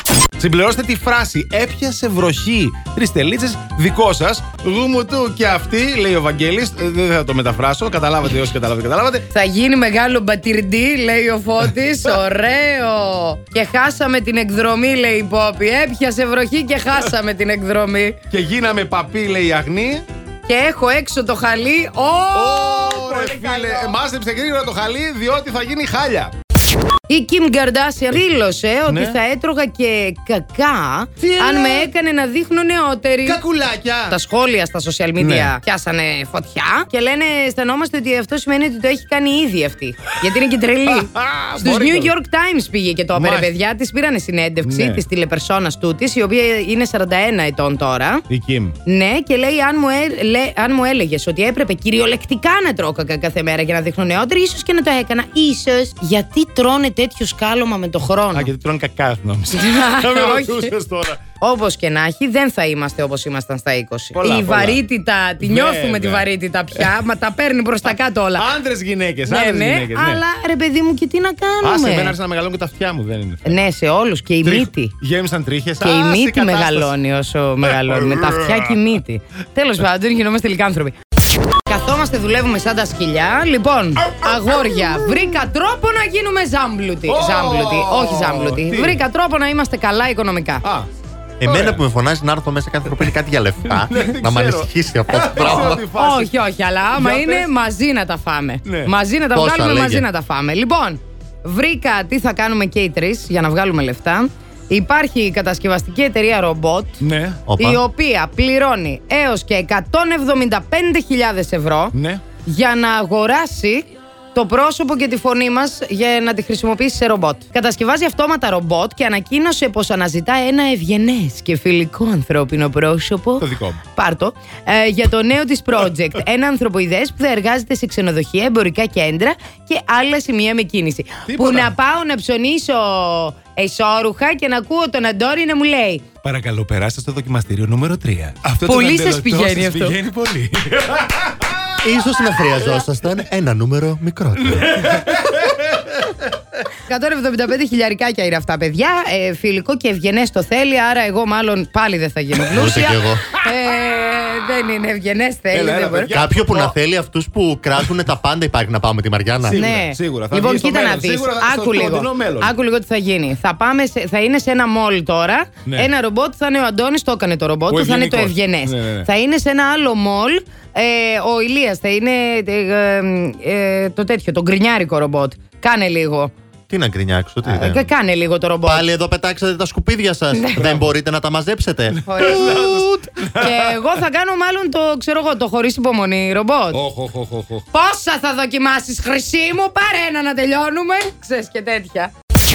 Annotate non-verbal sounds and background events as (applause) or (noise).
Συμπληρώστε τη φράση Έπιασε βροχή. Τρει τελίτσε, δικό σας. Γούμου του και αυτή, λέει ο Βαγγέλης Ε, Δεν θα το μεταφράσω. Καταλάβατε όσοι καταλάβατε, καταλάβατε. Θα γίνει μεγάλο μπατιρντή, λέει ο Φώτης. (laughs) Ωραίο. Και χάσαμε την εκδρομή, λέει η Πόπη. Έπιασε βροχή και χάσαμε την εκδρομή. Και γίναμε παπί, λέει η Αγνή. Και έχω έξω το χαλί. Ω, Ω, ρε πολύ φίλε, καλό. ε, μάζεψε γρήγορα το χαλί, διότι θα γίνει χάλια. Η Kim Kardashian δήλωσε ότι Ναι. θα έτρωγα και κακά Τι αν λέει; με έκανε να δείχνω νεότερη. Κακουλάκια. Τα σχόλια στα social media Ναι. πιάσανε φωτιά και λένε, αισθανόμαστε ότι αυτό σημαίνει ότι το έχει κάνει ήδη αυτή. Γιατί είναι και τρελή. (laughs) Στους Μπορεί New το. York Times πήγε και το έπαιρε, Μάλιστα. παιδιά. Της πήρανε συνέντευξη Ναι. της τηλεπερσόνας τούτης, η οποία είναι 41 ετών τώρα. Η Κιμ. Ναι, και λέει: Αν μου, ε, λέ- αν μου έλεγες ότι έπρεπε κυριολεκτικά να τρώω κακά κάθε μέρα για να δείχνω νεότερη, ίσως και να το έκανα. σω. Γιατί τρώνε τέτοιο σκάλωμα με το χρόνο. Α, γιατί τρώνε κακά, νόμιζα. (laughs) Θα με Όχι. ρωτούσες τώρα. Όπως και να έχει, δεν θα είμαστε όπως ήμασταν στα 20. Πολλά, η πολλά. βαρύτητα, τη νιώθουμε Βέβαια. τη βαρύτητα πια, μα τα παίρνει προς τα κάτω όλα. Άντρες γυναίκες. ναι, άντρες ναι, γυναίκες, ναι. αλλά ρε παιδί μου, και τι να Α, σε μένα κάνουμε. άρχισαν να μεγαλώνουν και τα αυτιά μου, δεν είναι. ναι, σε όλους. Και η Τρίχ- μύτη. Γέμισαν τρίχες. Και η μύτη μεγαλώνει όσο μεγαλώνει. Με τα αυτιά και η μύτη. (laughs) Τέλος πάντων, γινόμαστε λικάνθρωποι. Καθόμαστε, δουλεύουμε σαν τα σκυλιά. Λοιπόν, αγόρια, βρήκα τρόπο να γίνουμε ζάμπλουτοι. Ω, Ζάμπλουτοι, όχι ζάμπλουτοι. τι; Βρήκα τρόπο να είμαστε καλά οικονομικά. Α, Εμένα Ωραία. που με φωνάζει να έρθω μέσα κάθε φορά που είναι κάτι για λεφτά, Ναι, δεν να με ξέρω. ανησυχήσει αυτό το δεν ξέρω πράγμα. τι φάση. Όχι, όχι, αλλά άμα Για είναι πες. μαζί να τα φάμε. Ναι. Μαζί να τα Πόσα βγάλουμε, λέγε; μαζί να τα φάμε. Λοιπόν, βρήκα τι θα κάνουμε και οι τρεις για να βγάλουμε λεφτά. Υπάρχει η κατασκευαστική εταιρεία ρομπότ. Ναι, Όπα. Η οποία πληρώνει έως και 175.000 ευρώ ναι. για να αγοράσει το πρόσωπο και τη φωνή μας για να τη χρησιμοποιήσει σε ρομπότ. Κατασκευάζει αυτόματα ρομπότ και ανακοίνωσε πως αναζητά ένα ευγενές και φιλικό ανθρώπινο πρόσωπο. Το δικό μου. Πάρτο. Ε, για το νέο της project. (laughs) ένα ανθρωποειδέ που θα εργάζεται σε ξενοδοχεία, εμπορικά κέντρα και άλλα σημεία με κίνηση. Τίποτα. Που να πάω να ψωνίσω εσώρουχα και να ακούω τον Αντόρι να μου λέει Παρακαλώ, περάστε στο δοκιμαστήριο νούμερο 3. Αυτό το Πολύ σας δαντελωτό πηγαίνει σας αυτό. Πηγαίνει πολύ. (laughs) Ίσως να χρειαζόσασταν ένα νούμερο μικρότερο. (laughs) 175 χιλιαρικάκια είναι αυτά, παιδιά. Ε, φιλικό και ευγενές το θέλει, άρα εγώ μάλλον πάλι δεν θα γίνω πλούσια. κι εγώ. Ε, δεν είναι ευγενές θέλει. Έλα, έλα, δεν μπορεί. παιδιά. Κάποιο που να θέλει αυτούς που κράζουν τα πάντα υπάρχει να πάμε με τη Μαριάννα; Σίγουρα, Ναι. σίγουρα. Θα λοιπόν, βγει στο κοίτα να μέλλον. δεις. Σίγουρα στο Άκου λίγο. κοντινό μέλλον. Άκου λίγο τι θα γίνει. Θα, πάμε σε, θα είναι σε ένα μόλ τώρα. Ναι. Ένα ρομπότ θα είναι ο Αντώνης, το έκανε το ρομπότ Ο του, θα είναι το ευγενικός. ευγενές. Ναι, ναι, ναι. Θα είναι σε ένα άλλο μόλ. Ε, ο Ηλίας θα είναι ε, ε, ε, το τέτοιο, το γκρινιάρικο ρομπότ. Κάνε λίγο. Τι να γκρινιάξω, τι Ε, δεν. κάνε λίγο το ρομπότ. Πάλι εδώ πετάξατε τα σκουπίδια σας. Ναι. Δεν μπορείτε να τα μαζέψετε. (laughs) Ωραία. και εγώ θα κάνω μάλλον το, ξέρω εγώ, το χωρίς υπομονή ρομπότ. Οχ, οχ, οχ, οχ, οχ. Πόσα θα δοκιμάσεις, Χρυσή μου, πάρε ένα να τελειώνουμε. Ξέρεις και τέτοια.